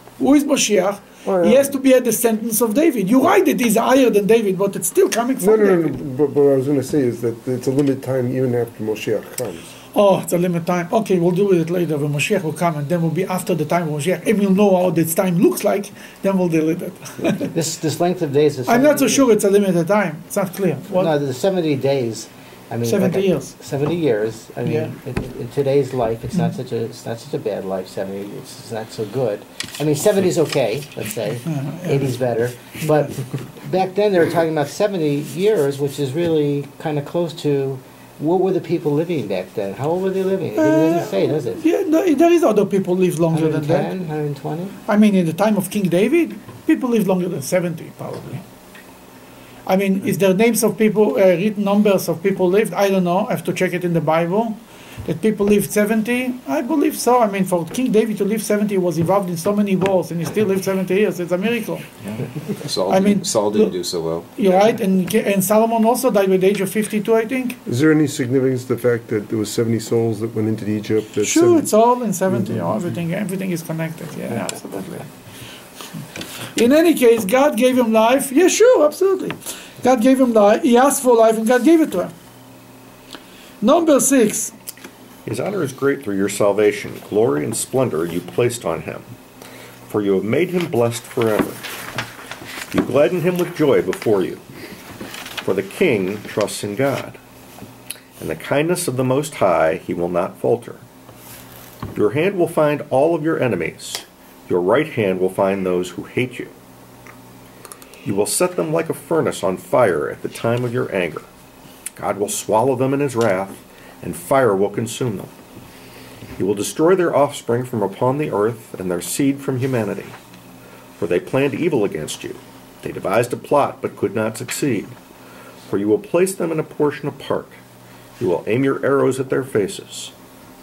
Who is Moshiach? Oh, He has to be a descendant of David. You're right that he's higher than David, but it's still coming No, from no, no, no. David. But, but what I was going to say is that it's a limited time even after Moshiach comes. Oh, it's a limit time. Okay, we'll do it later when Moshiach will come, and then we'll be after the time of Moshiach, and we'll know how this time looks like. Then we'll deal with it. This, this length of days is. I'm not so sure it's a limited time. It's not clear. What? No, the 70 days, I mean. 70 like, years. 70 years, I mean, Yeah. in, in today's life, it's not such a, it's not such a bad life, 70, it's, it's not so good. I mean, 70 is okay, let's say, 80 is better, but back then they were talking about 70 years, which is really kind of close to, what were the people living back then? How old were they living? It doesn't uh, say, does it? Yeah, no, there is other people live longer than that. 110, 120? I mean, in the time of King David, people lived longer than 70, probably. I mean, is there names of people, uh, written numbers of people lived? I don't know. I have to check it in the Bible. That people lived 70? I believe so. I mean, for King David to live 70 he was involved in so many wars, and he still lived 70 years. It's a miracle. Saul, I mean, Saul didn't do so well. You're right. And, and Solomon also died at the age of 52, I think. Is there any significance to the fact that there was 70 souls that went into Egypt? That Sure, 70 it's all in 70. oh, everything, everything is connected. Yeah, absolutely. In any case, God gave him life. Yeah, sure, absolutely. God gave him life. He asked for life, and God gave it to him. Number six. His honor is great through your salvation. Glory and splendor you placed on him. For you have made him blessed forever. You gladden him with joy before you. For the king trusts in God. And the kindness of the Most High he will not falter. Your hand will find all of your enemies. Your right hand will find those who hate you. You will set them like a furnace on fire at the time of your anger. God will swallow them in his wrath, and fire will consume them. He will destroy their offspring from upon the earth, and their seed from humanity. For they planned evil against you. They devised a plot, but could not succeed. For you will place them in a portion apart. You will aim your arrows at their faces.